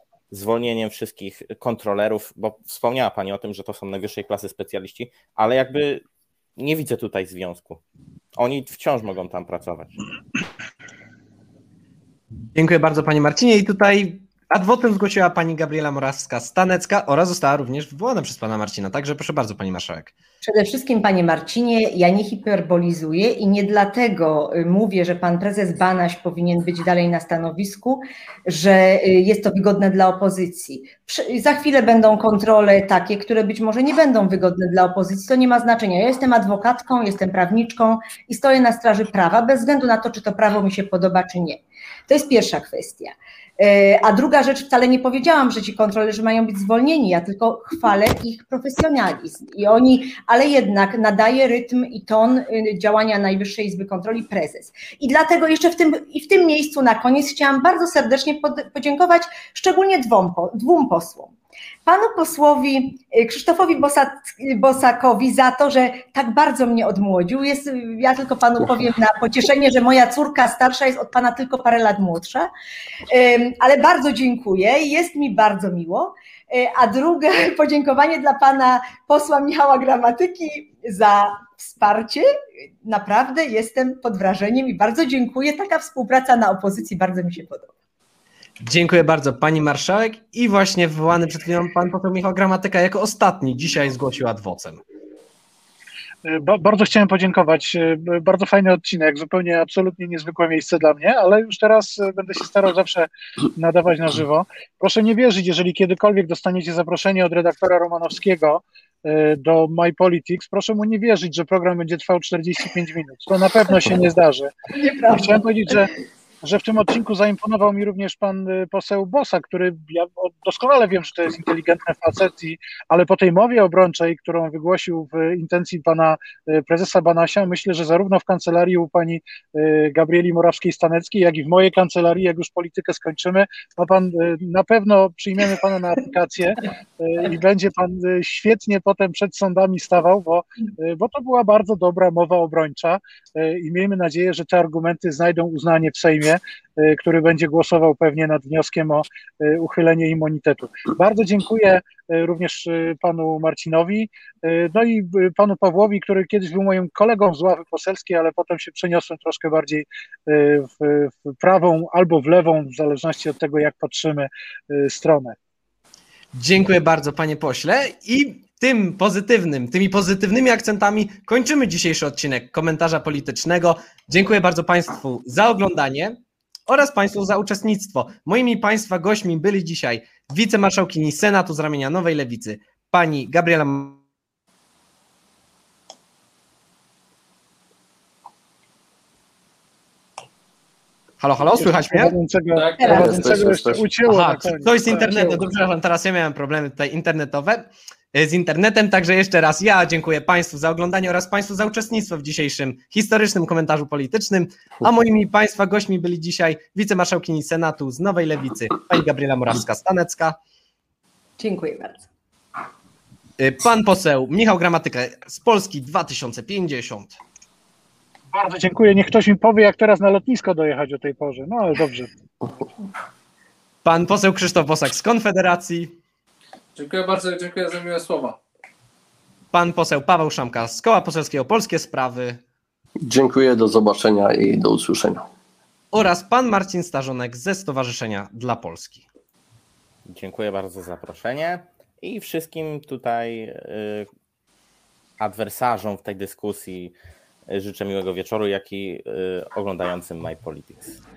zwolnieniem wszystkich kontrolerów, bo wspomniała Pani o tym, że to są najwyższej klasy specjaliści, ale jakby nie widzę tutaj związku. Oni wciąż mogą tam pracować. Dziękuję bardzo Panie Marcinie i tutaj adwotem zgłosiła Pani Gabriela Morawska-Stanecka oraz została również wywołana przez Pana Marcina, także proszę bardzo Pani Marszałek. Przede wszystkim, panie Marcinie, ja nie hiperbolizuję i nie dlatego y, mówię, że pan prezes Banaś powinien być dalej na stanowisku, że y, jest to wygodne dla opozycji. Za chwilę będą kontrole takie, które być może nie będą wygodne dla opozycji, to nie ma znaczenia. Ja jestem adwokatką, jestem prawniczką i stoję na straży prawa, bez względu na to, czy to prawo mi się podoba, czy nie. To jest pierwsza kwestia. E, A druga rzecz, wcale nie powiedziałam, że ci kontrolerzy mają być zwolnieni, ja tylko chwalę ich profesjonalizm. I oni, ale jednak nadaje rytm i ton y, działania Najwyższej Izby Kontroli prezes. I dlatego jeszcze w tym, i w tym miejscu na koniec chciałam bardzo serdecznie pod, podziękować szczególnie dwom, dwóm posłom. Panu posłowi y, Krzysztofowi Bosak, Bosakowi za to, że tak bardzo mnie odmłodził. Jest, y, ja tylko panu powiem na pocieszenie, że moja córka starsza jest od pana tylko parę lat młodsza, ale bardzo dziękuję i jest mi bardzo miło. Y, A drugie podziękowanie dla pana posła Michała Gramatyki za wsparcie. Naprawdę jestem pod wrażeniem i bardzo dziękuję. Taka współpraca na opozycji bardzo mi się podoba. Dziękuję bardzo Pani Marszałek i właśnie wywołany przed chwilą Pan poseł Michał Gramatyka jako ostatni dzisiaj zgłosił adwocem. Ba- Bardzo chciałem podziękować. E, Bardzo fajny odcinek, zupełnie absolutnie niezwykłe miejsce dla mnie, ale już teraz e, będę się starał zawsze nadawać na żywo. Proszę nie wierzyć, jeżeli kiedykolwiek dostaniecie zaproszenie od redaktora Romanowskiego e, do My Politics, proszę mu nie wierzyć, że program będzie trwał 45 minut. To na pewno się nie zdarzy. Nieprawda. Chciałem powiedzieć, że, że w tym odcinku zaimponował mi również pan y, poseł Bosa, który ja doskonale wiem, że to jest inteligentny facet, i, ale po tej mowie obrończej, którą wygłosił w intencji pana y, prezesa Banasia, myślę, że zarówno w kancelarii u pani y, Gabrieli Morawskiej-Staneckiej, jak i w mojej kancelarii, jak już politykę skończymy, ma pan na pewno przyjmiemy pana na aplikację i będzie pan świetnie potem przed sądami stawał, bo, bo to była bardzo dobra mowa obrończa i miejmy nadzieję, że te argumenty znajdą uznanie w Sejmie, y, który będzie głosował pewnie nad wnioskiem o y, uchylenie immunitetu. Bardzo dziękuję y, również panu Marcinowi, no i panu Pawłowi, który kiedyś był moim kolegą z ławy poselskiej, ale potem się przeniosłem troszkę bardziej w, w prawą albo w lewą, w zależności od tego, jak patrzymy, stronę. Dziękuję bardzo Panie Pośle i tym pozytywnym, tymi pozytywnymi akcentami kończymy dzisiejszy odcinek komentarza politycznego. Dziękuję bardzo Państwu za oglądanie oraz Państwu za uczestnictwo. Moimi Państwa gośćmi byli dzisiaj wicemarszałkini Senatu z ramienia Nowej Lewicy, pani Gabriela Halo, halo, słychać mnie? Prowadzącego, Tak, Teraz. prowadzącego jeszcze ucięło Aha, na koniec. to jest Tak, internet. Dobrze, teraz ja miałem problemy tutaj internetowe z internetem, także jeszcze raz ja dziękuję Państwu za oglądanie oraz Państwu za uczestnictwo w dzisiejszym historycznym komentarzu politycznym, a moimi Państwa gośćmi byli dzisiaj wicemarszałkini Senatu z Nowej Lewicy, pani Gabriela Morawska-Stanecka, Dziękuję bardzo. e, pan poseł Michał Gramatyka z Polski 2050. Bardzo dziękuję. Niech ktoś mi powie, jak teraz na lotnisko dojechać o tej porze. No ale dobrze. Pan poseł Krzysztof Bosak z Konfederacji, Dziękuję bardzo, dziękuję za miłe słowa. pan poseł Paweł Szamka z Koła Poselskiego Polskie Sprawy Dziękuję, do zobaczenia i do usłyszenia. oraz pan Marcin Starzonek ze Stowarzyszenia dla Polski. Dziękuję bardzo za zaproszenie i wszystkim tutaj y, adwersarzom w tej dyskusji życzę miłego wieczoru, jak i y, oglądającym My Politics.